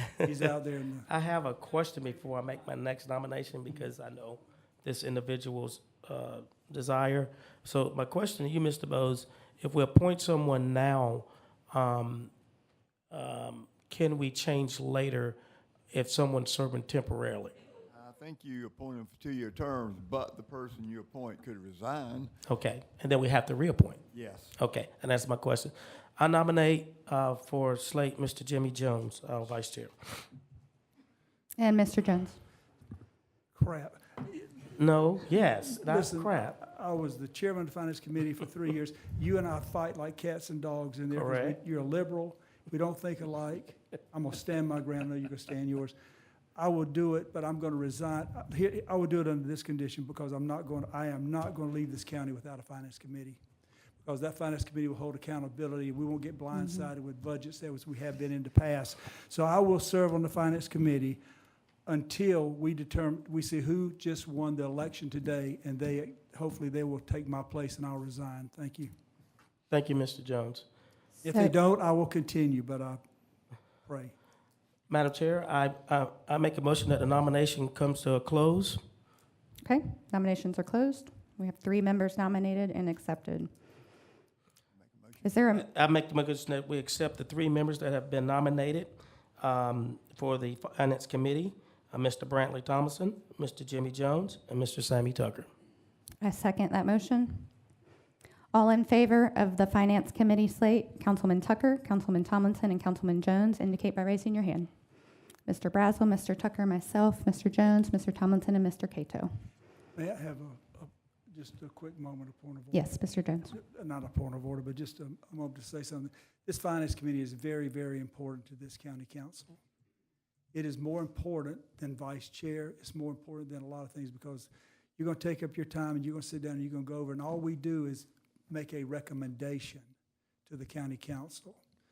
He's out there in the. I have a question before I make my next nomination because I know this individual's uh, desire. So my question to you, Mr. Bowes, if we appoint someone now, um, um, can we change later if someone's serving temporarily? I think you appoint them for two-year terms, but the person you appoint could resign. Okay, and then we have to reappoint. Yes. Okay, and that's my question. I nominate uh, for slate Mr. Jimmy Jones, uh, Vice Chair. and Mr. Jones. crap. No, yes, that's Listen, crap. I was the chairman of the finance committee for three years. You and I fight like cats and dogs in there. 'cause we- Correct. You're a liberal. We don't think alike. I'm gonna stand my ground. I know you're gonna stand yours. I will do it, but I'm gonna resign. I- here- I will do it under this condition because I'm not going, I am not gonna leave this county without a finance committee. Because that finance committee will hold accountability. We won't get blindsided with budgets as we have been in the past. So I will serve on the finance committee until we determine, we see who just won the election today, and they, hopefully they will take my place and I'll resign. Thank you. Thank you, Mr. Jones. If they So- don't, I will continue, but I pray. Madam Chair, I, I, I make a motion that the nomination comes to a close. Okay, nominations are closed. We have three members nominated and accepted. Is there a, I make the motion that we accept the three members that have been nominated um, for the Finance Committee, uh, Mr. Brantley Thomason, Mr. Jimmy Jones, and Mr. Sammy Tucker. I second that motion. All in favor of the Finance Committee slate, Councilman Tucker, Councilman Tomlinson, and Councilman Jones, indicate by raising your hand. Mr. Brazel, Mr. Tucker, myself, Mr. Jones, Mr. Tomlinson, and Mr. Cato. May I have a, a- just a quick moment of point of order? Yes, Mr. Jones. Not a point of order, but just a a moment to say something. This finance committee is very, very important to this county council. It is more important than vice chair. It's more important than a lot of things because you're going to take up your time and you're going to sit down and you're going to go over. And all we do is make a recommendation to the county council.